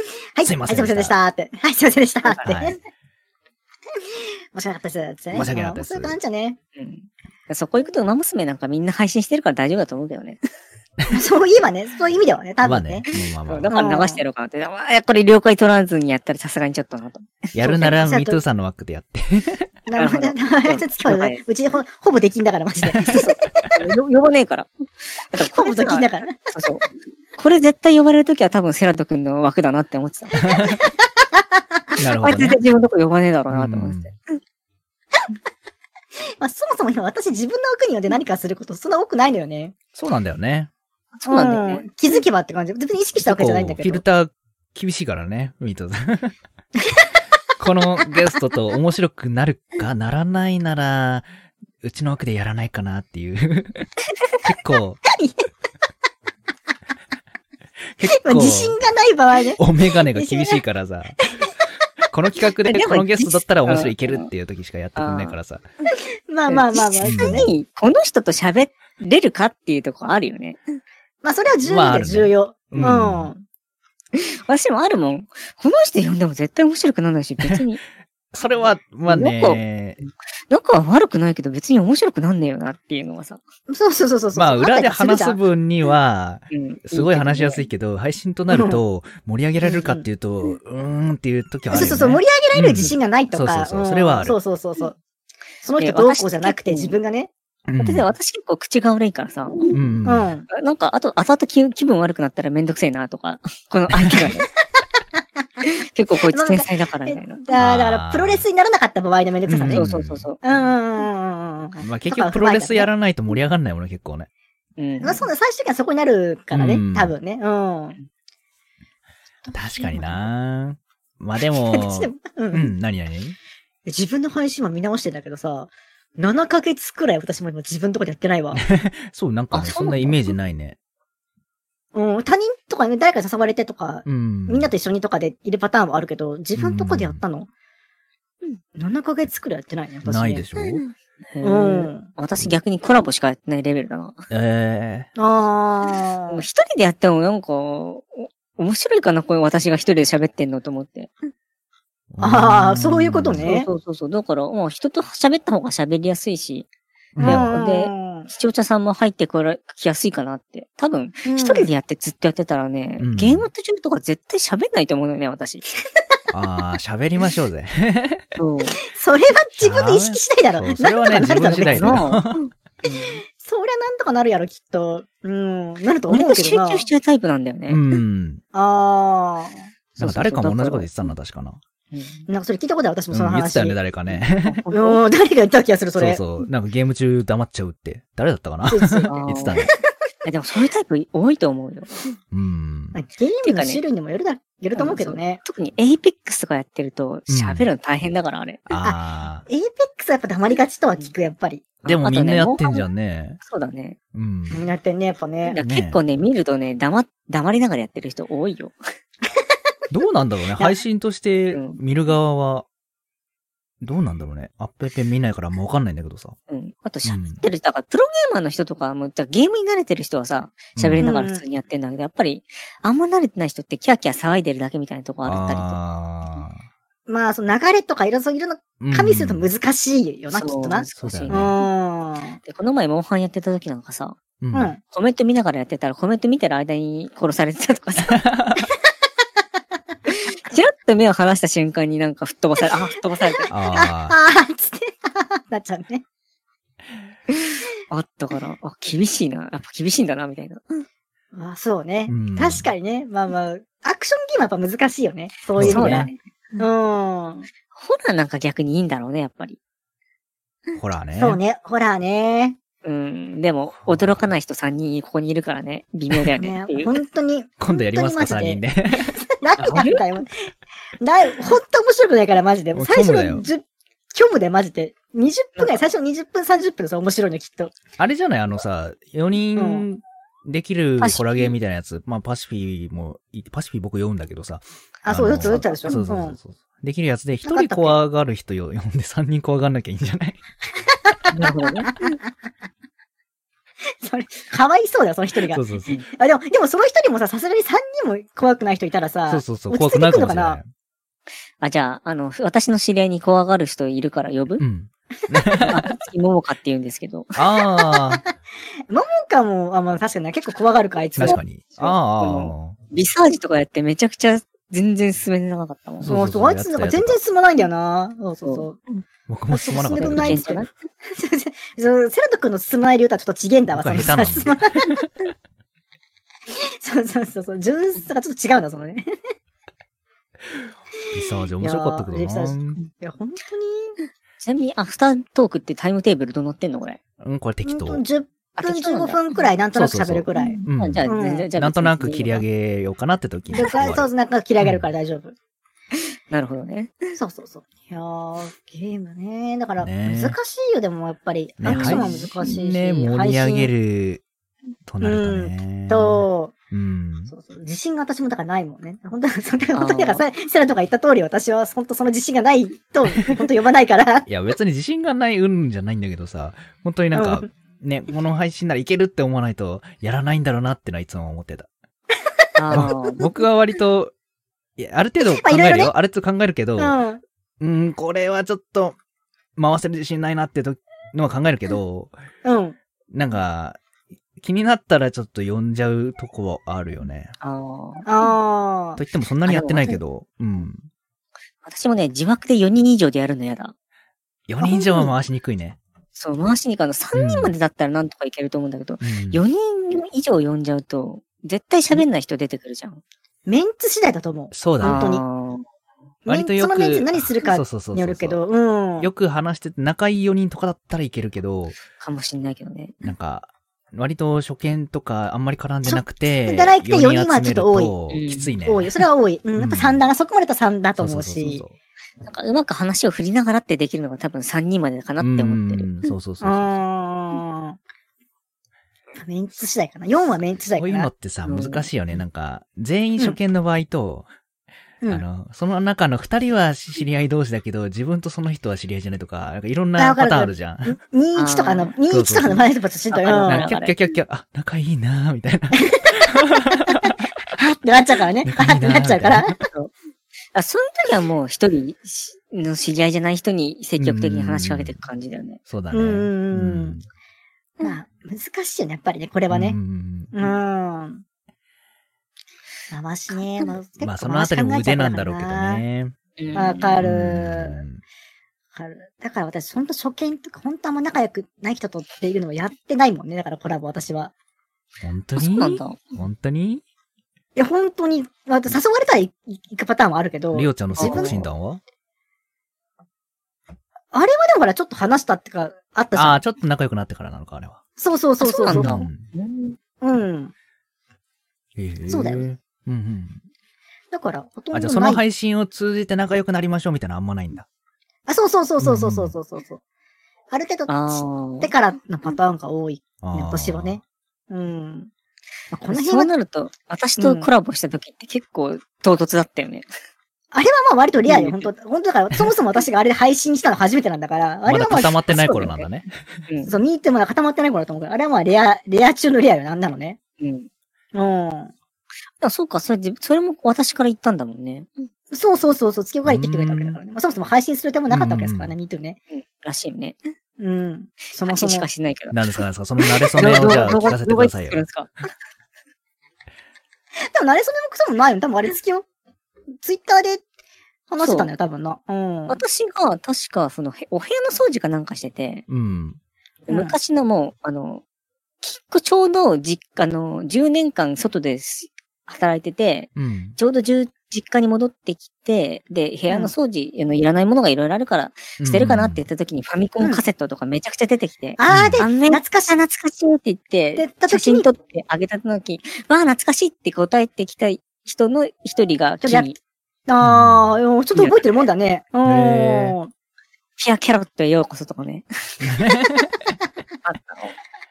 はい、すいませんはいすいませんでしたって。はい、すいませんでしたって。はい申し訳なかったです。申し訳なかったですそういう感じよね。うんそこ行くと、馬娘なんかみんな配信してるから大丈夫だと思うけどね。そういえばね、そういう意味ではね、多まあ分ねね。、まあまそあうまだあ。から流してやろうかなって。ああ、これ了解取らずにやったらさすがにちょっとなと。やるなら、そうそうミトゥーさんの枠でやって。なるほど。ななるほど今日はねい、うちほほぼできんだから、マジで。よ呼ばねえから。だからほこぼれでさきん だから。そうそう。これ絶対呼ばれるときは多分セラト君の枠だなって思ってた。 なるあほいどつ絶ね対。自分のとこ呼ばねえだろううなと思ってんて。まあ、そもそも今私自分の奥に呼んで何かすることそんな多くないのよね。そうなんだよね。そうなんだよね。うん気づけばって感じ。別に意識したわけじゃないんだけ結構フィルど。ター厳しいからね、ミトゥーさん。 このゲストと面白くなるかならないなら、 うちの枠でやらないかなっていう。結構、結まあ構、自信がない場合ね。お眼鏡が厳しいからさ。この企画ででもこのゲストだったら面白いいけるっていう時しかやってくんないからさ。まあまあまあまあ。実実際に、この人と喋れるかっていうとこあるよね。まあそれは重まああ要るでね重要。うんうん。私もあるもん。この人呼んでも絶対面白くならないし、別に。 それは、まあね、仲は悪くないけど別に面白くなんねえよなっていうのがさ。そうそうそうそう。まあった裏りでる話じゃすん分には、うんすごい話しやすいいけど、配信となると盛り上げられるかっていうと、うーんっていう時はあるよね。そうそうそう、盛り上げられる自信がないとうんか。そうそうそうそれはあるそうそうそうそう。そのい人やどうこうじゃなくて私自分がね。うんけど。で私結構口が悪いからさ。うん。ううんん。なんか、あと、あとあと気気分悪くなったらめんどくせえなとか、 この相手 がね。結構こいつ天才だからみたいな。だあーだから、プロレスにならなかった場合のめんどくささね。そうんうそうそうそう。うんうんうんうん。まあ結局プロレスやらないと盛り上がんないもんね、結構ね。うん。まあそうだ、最終的にはそこになるからねうん、多分ね。うん。確かになまあでも 私、でもううんん、何々自分の配信も見直してんだけどさ、7ヶ月くらい私も今自分のとこでやってな いわ。そう、なんかね、あそそんうなんだなイメージないね。うん、他人とかね、誰かに誘われてとか、うん。みんなと一緒にとかでいるパターンはあるけど、自分のとこでやったの、7ヶ月くらいやってないね、私ね。ないでしょへうーん。私逆にコラボしかやってないレベルだな。えあもう ー。一人でやってもなんか、お面白いかな、これ私が一人で喋ってんのと思って。えあーそういうことねえそうそうそうそう。だから、もう人と喋った方が喋りやすいし、うんもうでうん視聴者さんも入ってこら来やすいかなって。多分、うん一人でやってずっとやってたらね、うんゲーム途中とか絶対喋んないと思うのよね、私。ああ、喋りましょう ぜ。そう。それは自分で意識次第だろ。そうそれはね、なんと自か分なる次だろ第うねだよ。そりゃなんとかなるやろ、きっと。うん、なると俺思うがけ集どな。中しちゃうタイプなんだよね。うん。あなんか誰かも同じこと言ってたな、確かな。ー。なんかそれ聞いたことある、私うもそのん言って話。たよね、誰かね。うん、誰が言った気がする、そそうれ。そう。なんかゲーム中黙っちゃうって。誰だったかなそうそう 言ってたね。ね。でもそういうタイプ多いと思うよ。うん まあ。ゲームの種類にもよるだ、よると思うけどね。特にエイペックスとかやってるとうん喋るの大変だから、あれ。ああ。エイペックスはやっぱ黙りがちとは聞く、やっぱり。でもあとみねんなやってんじモンハゃんね。ンそうだね。うん。みんなやってんね、やっぱね。だから結構ね、見るとね、黙っ、黙りながらやってる人多いよ。どうなんだろうね。配信としてうん見る側は、どうなんだろうね。アップペン見ないからあんまわかんないんだけどさ。うん。あと喋ってる人、だからプロゲーマーの人とかも、だからゲームに慣れてる人はさ、喋りながら普通にやってんだけど、やっぱり、あんま慣れてない人ってキャーキャー騒いでるだけみたいなとこあったりとか。あまあ、その流れとかいろいろいろな、ー加味するとうん難しいよな、きっとな。そうそうだよ難しいねねうん。でこの前、モンハンやってた時なんかさ、うんうん。コメント見ながらやってたら、コメント見てる間に殺されてたとかさ。ちらっと目を離した瞬間になんか吹っ飛ばされ、あ、吹っ飛ばされた。ああ。あー、つって、 なっちゃうね。あったから、あ、厳しいな。やっぱ厳しいんだな、みたいな。まあ、そうねうん。 確かにね。まあまあ、アクションゲームはやっぱ難しいよね。そういうのそうが。だね。うん。ホラーなんか逆にいいんだろうね、やっぱり。ほらね。そうね。ホラーね。うん。でも、驚かない人3人ここにいるからね、微妙だよね ねってい、う。本当に。今度やりますか、本当3にマジで人で。 何なんだよ。ない、ほんと面白くないから、マジで。もう最初虚無だよの10、虚無でマジで。20分ぐらい、最初の20分、30分さ、面白いの、きっと。あれじゃないあのさ、4う人できるパシフィホラーゲーみたいなやつ。まあ、パシフィもいい、パシフィ僕読んだけどさ。あ、そう、のよつ打ったでしょ。そうそううそうんそう。できるやつで、1なかっ人たっけ怖がる人よ呼んで3人怖がんなきゃいいんじゃないなるほどね。それ、かわいそうだよ、その一人がそう。そうそう。あ、でも、でもその一人もさ、さすがに3人も怖くない人いたらさ、そうそうそう。怖落くち着ないてかもくのしれかな。ないあ、じゃあ、あの、私の知り合いに怖がる人いるから 呼ぶうん。あ、ももかって言うんですけど。 ああ、なんかもう、あ、まあ確かにな、結構怖がるか、あいつも。確かに。そうあリサーチとかやってめちゃくちゃ全然進めてなかったもん。そうそうそう、あいつなんか全然進まないんだよな。そうそうそ。そうあ、僕も進まなかった進けどんでくんなないいですよね。 そうセラト君の進まない理由とはちょっと違えんだわ、僕そはの下手なんで進まないそうそうそうそう、純粋がちょっと違うんだ、そのね。リサージ面白かったけど いやーリサージないや、本当ちなみに、アフタートークってタイムテーブルどうなってんのこれ。うん、これに、適当。本当10あ分、適当なんだ15分くらい、なんとなく喋るくらい。うんあじゃあ、うん全然じゃあなんとなく切り上げ。げようかなって時にでそうそう、なんか切り上げるから大丈夫。なるほど ね。そうそうそう。いやー、ゲームね。だから、ね難しいよ、でもやっぱり。ねアクションは配難しいし。ね、盛り上げる。るとなるとね。と、うん。そうそう自信が私もだからないもんね。本当に、それ本当にだからさ、セラとか言った通り、私は本当その自信がない と、本当呼ばないから。いや、別に自信がないうんじゃないんだけどさ、本当になんかう、ね、この配信ならいけるって思わないと、やらないんだろうなってのはいつも思ってた。あー僕は割と、いや、ある程度考まあいろえるいろねよ。ある程度考えるけど、うん。うん、これはちょっと、回せる自信ないなってとのは考えるけど、うん。なんか、気になったらちょっと呼んじゃうとこはあるよね。あー。ああと。言ってもそんなにやってないけど、うん。私もね、字幕で4人以上でやるのやだ。 4人以上は回しにくいね。そう、回しに行かの3人までだったらなんとかいけると思うんだけど、うん4人以上呼んじゃうと、絶対喋んない人出てくるじゃん。メンツ次第だと思う。そうだね。当にに。割とよくメンツそのメンツ何するかそうそうそうそうによるけど、うん。よく話してて、仲いい4人とかだったらいけるけど、かもしんないけどね。なんか、割と初見とかあんまり絡んでなくて、初見じゃなくて4 4人はちょっ集と多いめるきついね。多いよ。それは多い。ううんん。やっぱ三段がそこまでだと三だと思うしそ。なんかうまく話を振りながらってできるのが多分3人までかなうっそうそうそうて思ってうる。んそうそうそううそう。ん。メンツ次第かな。4はメンツ次こう第いうかのなっ。てさ、うん難しいよね。なんか、全員初見の場合と、うんあの、その中の二人は知り合い同士だけど、自分とその人は知り合いじゃないとか、なんかいろんあなわかパるターンあるじゃん。ん21とかの、あ21とかの前のこと知ってるから、わうかなん。るはんっかキャッキャッキャッキャッ、あ、仲いいなーみたい な。てなっちゃうからね。は仲いっいてなーなっちゃうから。あそういう時はもう一人しの知り合いじゃない人に積極的に話しかけていく感じだよね。そうだね。うんうんうんうんまあ、難しいよね、やっぱりね、これはうねん。うんうん。回しね、まあ、結うん構まあ、そのあたりも回し考え腕ちゃなうんだろうけどね。うんわかあるだから私、ほんと初見とか、ほんとあんま仲良くない人とっていうのをやってないもんね。だからコラボ、私は。本当あにそうなんだ。本当にいや、本当に、まあ誘われたらい行くパターンはあるけど、あリれはオちゃんの性格診断はでもほら、ちょっと話したってか、あったじゃん。ああー、ちょっと仲良くなってからなのか、あれは。そうそうそうそう。あそうなんだうんうん。んそうだよ。へーうんうん。だから、ほとんどない。あ、じゃあその配信を通じて仲良くなりましょうみたいなのあんまないんだ。あ、そうそうそうそうそうそうそうそう。ある程あ度知ーってからのパターンが多い、あね、ー私はね。。うん。まあこの辺そうは、なると、私とコラボした時って結構唐突だったよね。あれはまあ割とリアルよ、うん本当本当だから、そもそも私があれで配信したの初めてなんだから、あまれだはまあ、固まってない頃なんだね。うんそう、ミートも固まってない頃だと思うから、あれはまあレア、レア中のレアよ、なんなのね。うん。うん。あそうか、それで、それも私から言ったんだもんね。そうそうそう、そう、月岡が言ってきてくれたわけだからね。まあ、そもそも配信する手もなかったわけですからね、ミートね。らしいよね。うん。そも話そもし。かしないけど。なんですか、なんですか、その慣れ初めをじゃあ聞かせてくださいよどこ。どこ行ってくるんですかでも、慣れそめもくそもないよ。多分、あれ月よ。ツイッターで話してたんだよ、多分な。うん。私が、確か、その、へお部屋の掃除かなんかしてて、うん。うん昔のもう、あの、きっこちょうど実家の、10年間外です働いてて、うん。ちょうど10実家に戻ってきて、で、部屋の掃除、あのいらないものがいろいろあるから、捨てるかなって言った時にファミコンカセットとかめちゃくちゃ出てきて、あーで、あんめ懐かしい。あ、懐かしいって言って、でた時に写真撮ってあげた時、わあ、懐かしいって答えてきた人の一人がちょっとやっ君、ああ、ちょっと覚えてるもんだね。うん。へピアキャロットへようこそとかね。あったの